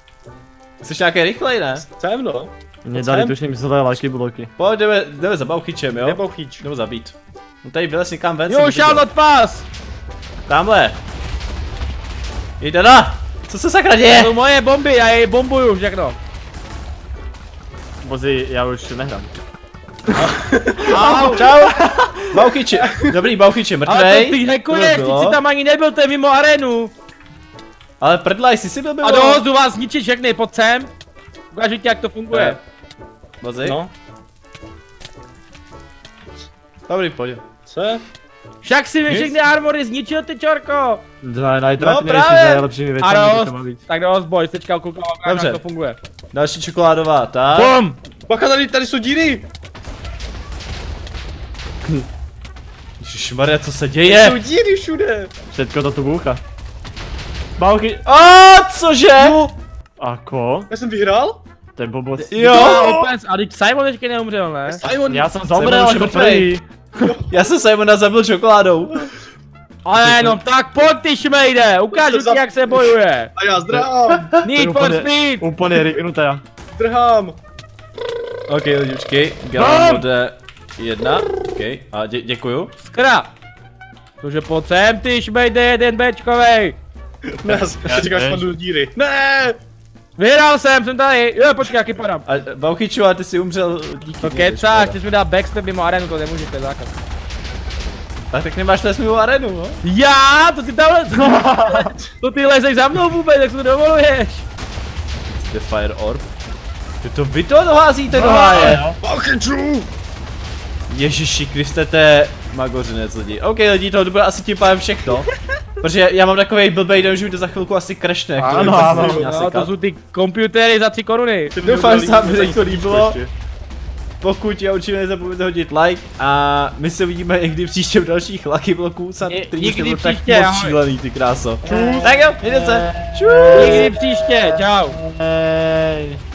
Jsi nějaký rychlej, ne? Jsem no. Mě dali tuším zlé lajky bloky. Pojď, jdeme, jdeme za bauchyčem, jo? Nebo chyč. Nebo zabít. No tady vylez někam ven. Jo, šál od pás. Tamhle. Jde na. Co se sakra To děje? jsou moje bomby, já je bombuju všechno. Bozi, já už nehrám. Au. Čau. Bauchyči. Dobrý, Bauchyči, Ale to mrtvej. ty hackuješ, To ty bylo. jsi tam ani nebyl, to je mimo arénu. Ale prdlaj, jsi si byl mimo. A dohozdu vás zničit všechny, pojď sem. Ukážu ti, jak to funguje. Bozi. No. Dobrý, pojď. Co je? Však si mi všechny armory zničil, ty čorko. Za nejtrapnější, No, právě. za lepšími být. tak dost boj, teďka koukám, jak to funguje. Další čokoládová, tak. Bum! Bacha, tady, tady jsou díry. Ježišmarja, co se Jsou děje? díry všude. Všetko to tu boucha. Bauchy, A cože? ako? Já jsem vyhrál? To je blbost. Jo. Opens, a teď Simon ještě neumřel, ne? Simon. Já jsem zomrel jako první. Já jsem Simona zabil čokoládou. Ale jenom tak pojď ty šmejde, ukážu ti jak se bojuje. A já zdrhám. Need for úplně- speed. Úplně riknuté. Zdrhám. Ok, lidi, počkej. Bude jedna. Ok, a dě, děkuju. Skra. Cože pojď sem ty šmejde jeden bečkovej. Ne, já říkám, že spadnu do díry. Ne. Vyhrál jsem, jsem tady. Jo, počkej, jaký padám. A Bauchyču, a ty jsi umřel díky To kecáš, ty jsi mi dal backstep mimo arenu, to nemůžeš, to je zákaz. Tak tak nemáš les mimo arenu, no? Já, to ty tam To ty lezeš za mnou vůbec, jak si to dovoluješ. The Fire Orb. Ty to vy to doházíte do háje. Bachyču. Ježiši Kriste, to je magořinec lidi. Ok lidi, to bude asi tím pádem všechno. Protože já mám takový blbej den, že mi to za chvilku asi to Ano, ano. začíná No, to jsou ty komputery za 3 koruny. Doufám, že se vám video líbilo. Pokud je určitě nezapomeňte hodit like a my se uvidíme někdy příště v dalších Lucky bloků, snad který jste byl tak příště, moc šílený ty kráso. Tak jo, mějte se. Někdy příště, čau.